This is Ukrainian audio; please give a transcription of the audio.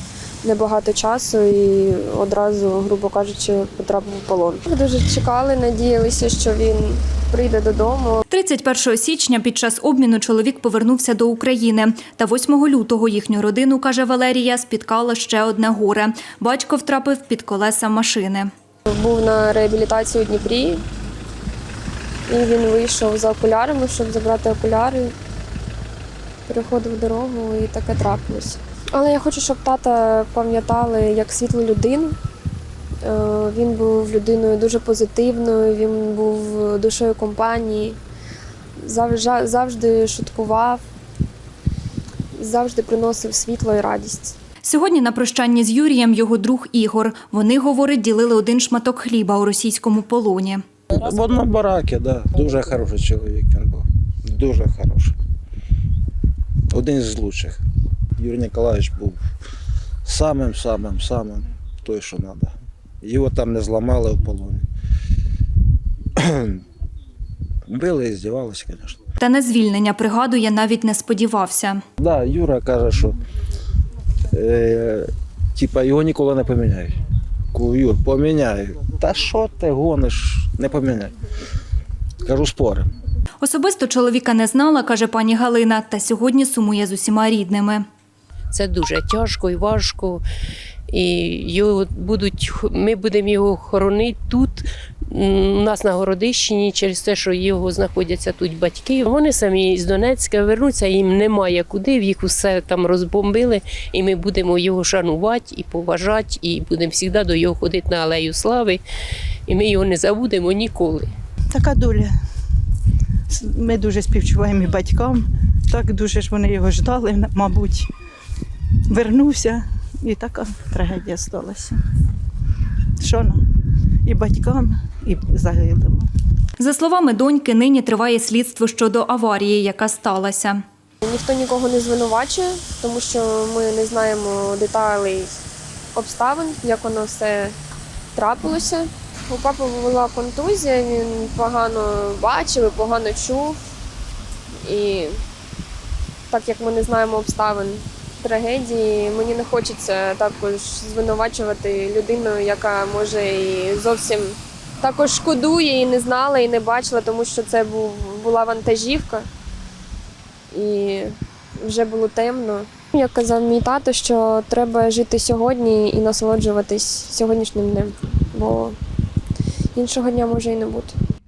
небагато часу і одразу, грубо кажучи, потрапив в полон. Дуже чекали, надіялися, що він прийде додому. 31 січня під час обміну чоловік повернувся до України. Та 8 лютого їхню родину, каже Валерія, спіткало ще одне горе. Батько втрапив під колеса машини. Був на реабілітації у Дніпрі, і він вийшов за окулярами, щоб забрати окуляри. Переходив дорогу і таке трапилось. Але я хочу, щоб тата пам'ятали як світлу людину. Е, Він був людиною дуже позитивною, він був душою компанії, завжди, завжди шуткував, завжди приносив світло і радість. Сьогодні на прощанні з Юрієм його друг Ігор. Вони, говорить, ділили один шматок хліба у російському полоні. В одному баракі, да. Дуже хороший чоловік він був. Дуже хороший. Один з лучших. Юрій Ніколаївич був самим, самим, самим той, що треба. Його там не зламали в полоні. Били і здівалися, звісно. Та на звільнення, пригадує, навіть не сподівався. Да, Юра каже, що е, типа його ніколи не поміняють. Кажу, Юр, поміняю. Та що ти гониш, не поміняй. Кажу, спорим. Особисто чоловіка не знала, каже пані Галина, та сьогодні сумує з усіма рідними. Це дуже тяжко і важко. І його будуть, ми будемо його хоронити тут, у нас на Городищині, через те, що його знаходяться тут батьки. Вони самі з Донецька вернуться, їм немає куди, їх усе там розбомбили, і ми будемо його шанувати і поважати, і будемо завжди до його ходити на алею слави. І ми його не забудемо ніколи. Така доля. Ми дуже співчуваємо і батькам. Так дуже ж вони його ждали, мабуть. Вернувся і така трагедія сталася. Що нам? І батькам, і загиблим. За словами доньки, нині триває слідство щодо аварії, яка сталася. Ніхто нікого не звинувачує, тому що ми не знаємо деталей обставин, як воно все трапилося. У папи була контузія, він погано бачив, і погано чув. І так як ми не знаємо обставин трагедії, мені не хочеться також звинувачувати людину, яка може і зовсім також шкодує і не знала, і не бачила, тому що це була вантажівка і вже було темно. Як казав мій тато, що треба жити сьогодні і насолоджуватись сьогоднішнім днем, бо іншого дня може і не бути.